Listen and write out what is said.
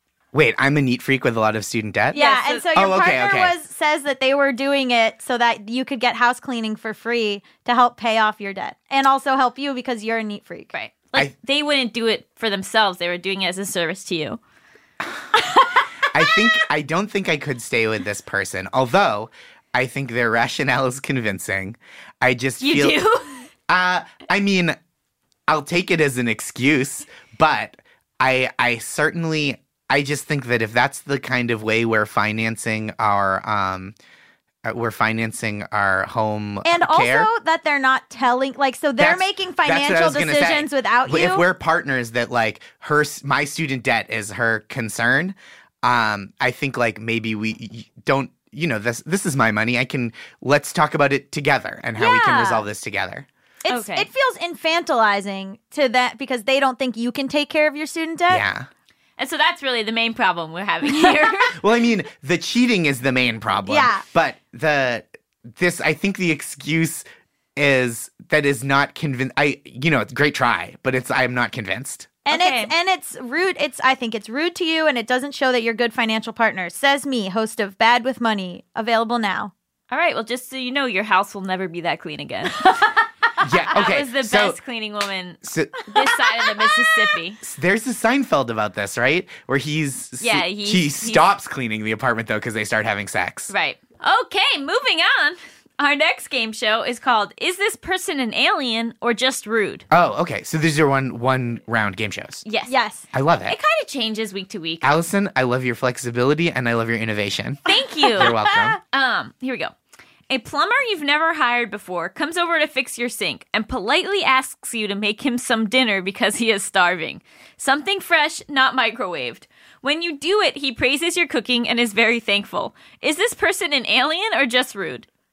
Wait, I'm a neat freak with a lot of student debt. yeah, yes, and so oh, your okay, partner okay. was says that they were doing it so that you could get house cleaning for free to help pay off your debt and also help you because you're a neat freak. Right. Like, I- they wouldn't do it for themselves, they were doing it as a service to you. I think I don't think I could stay with this person. Although I think their rationale is convincing. I just You feel do? Uh, I mean, I'll take it as an excuse, but I I certainly I just think that if that's the kind of way we're financing our um uh, we're financing our home And care, also that they're not telling, like, so they're that's- making that's what I financial was gonna say. decisions without you. If we're partners, that like her s- my student debt is her concern. Um, I think like maybe we y- y- don't. You know this. This is my money. I can. Let's talk about it together and how we Yeah. can resolve this together. It's, Okay. It feels infantilizing to that because they don't think you can take care of your student debt. Yeah. And so that's really the main problem we're having here. Well, I mean, the cheating is the main problem. Yeah. But the this, I think the excuse is that is not convinced. I, you know, it's great try, but it's I'm not convinced. And Okay. it's and it's rude. It's I think it's rude to you, and it doesn't show that you're a good financial partner. Says me, host of Bad with Money, available now. All right, well, just so you know, your house will never be that clean again. Yeah. That Okay. was the so, best cleaning woman so- this side of the Mississippi. s- there's a Seinfeld about this, right? Where he's s- Yeah, he's- he he's- stops cleaning the apartment though because they start having sex. Right. Okay, moving on. Our next game show is called Is This Person an Alien or Just Rude? Oh, okay. So these are one one round game shows. Yes. Yes, I love It it. kind of changes week to week. Allison, I love your flexibility and I love your innovation. Thank you. You're welcome. Um, here we go. A plumber you've never hired before comes over to fix your sink and politely asks you to make him some dinner because he is starving. Something fresh, not microwaved. When you do it, he praises your cooking and is very thankful. Is this person an alien or just rude?